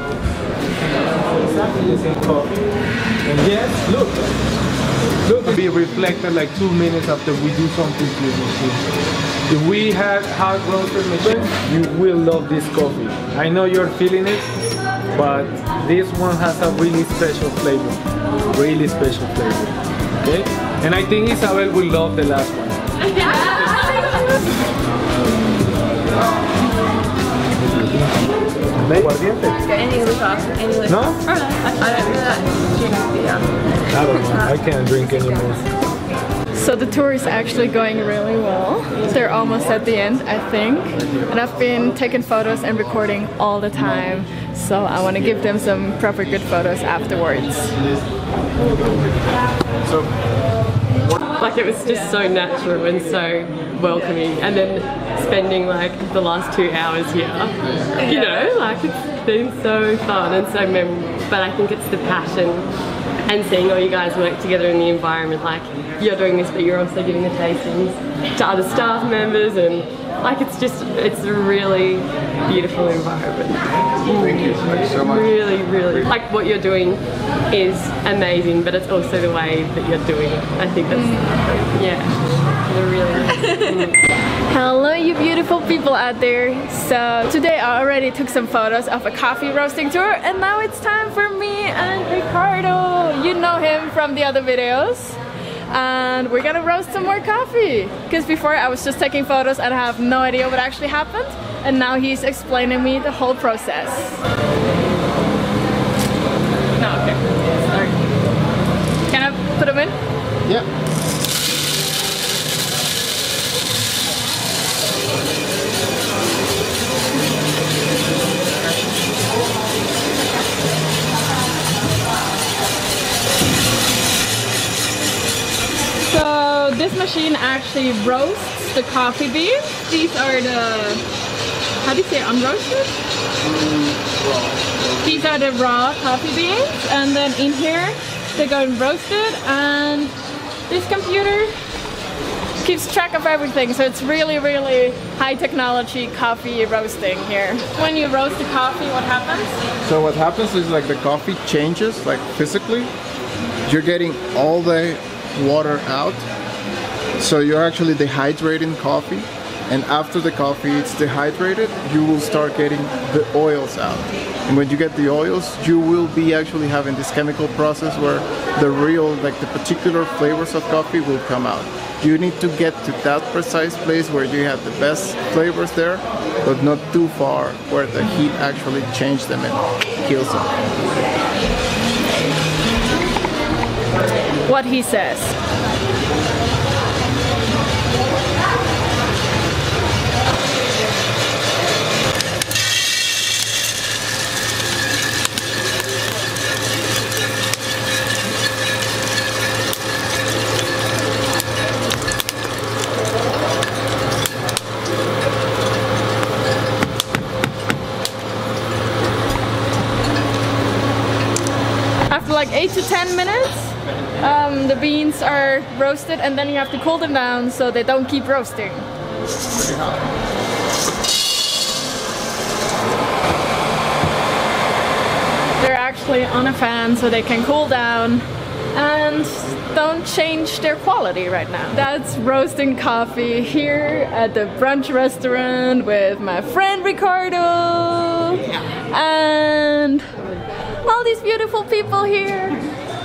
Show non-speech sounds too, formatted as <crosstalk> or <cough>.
And yes, look. Look, be reflected like two minutes after we do something to the machine. If we had hot roasted machine, you will love this coffee. I know you're feeling it, but this one has a really special flavor. Really special flavor. Okay? And I think Isabel will love the last one. <laughs> ¿Aguardiente? Any liquor, any liquor. No? I don't really drink beer. I don't know. I can't drink anymore. So the tour is actually going really well. They're almost at the end, I think. And I've been taking photos and recording all the time. So I want to give them some proper good photos afterwards. So, like it was just so natural and so welcoming and then spending like the last two hours here you know like it's been so fun and so memorable but I think it's the passion and seeing all you guys work together in the environment like you're doing this but you're also giving the tastings to other staff members and like it's just it's a really beautiful environment Thank you. Thank you so much. really really like what you're doing is amazing but it's also the way that you're doing it I think that's yeah they're really <laughs> Hello you beautiful people out there. So today I already took some photos of a coffee roasting tour and now it's time for me and Ricardo. You know him from the other videos. And we're gonna roast some more coffee. Because before I was just taking photos and I have no idea what actually happened. And now he's explaining me the whole process. No, okay. Sorry. Can I put him in? Yeah. This machine actually roasts the coffee beans. These are the, how do you say, unroasted? These are the raw coffee beans and then in here they're going roasted and this computer keeps track of everything so it's really really high technology coffee roasting here. When you roast the coffee what happens? So what happens is like the coffee changes like physically. You're getting all the water out. So you're actually dehydrating coffee. And after the coffee it's dehydrated, you will start getting the oils out. And when you get the oils, you will be actually having this chemical process where the real, like the particular flavors of coffee will come out. You need to get to that precise place where you have the best flavors there, but not too far where the heat actually changes them and kills them. What he says. After like 8 to 10 minutes, um, the beans are roasted and then you have to cool them down so they don't keep roasting. They're actually on a fan so they can cool down and don't change their quality right now. That's roasting coffee here at the brunch restaurant with my friend Ricardo and all these beautiful people here.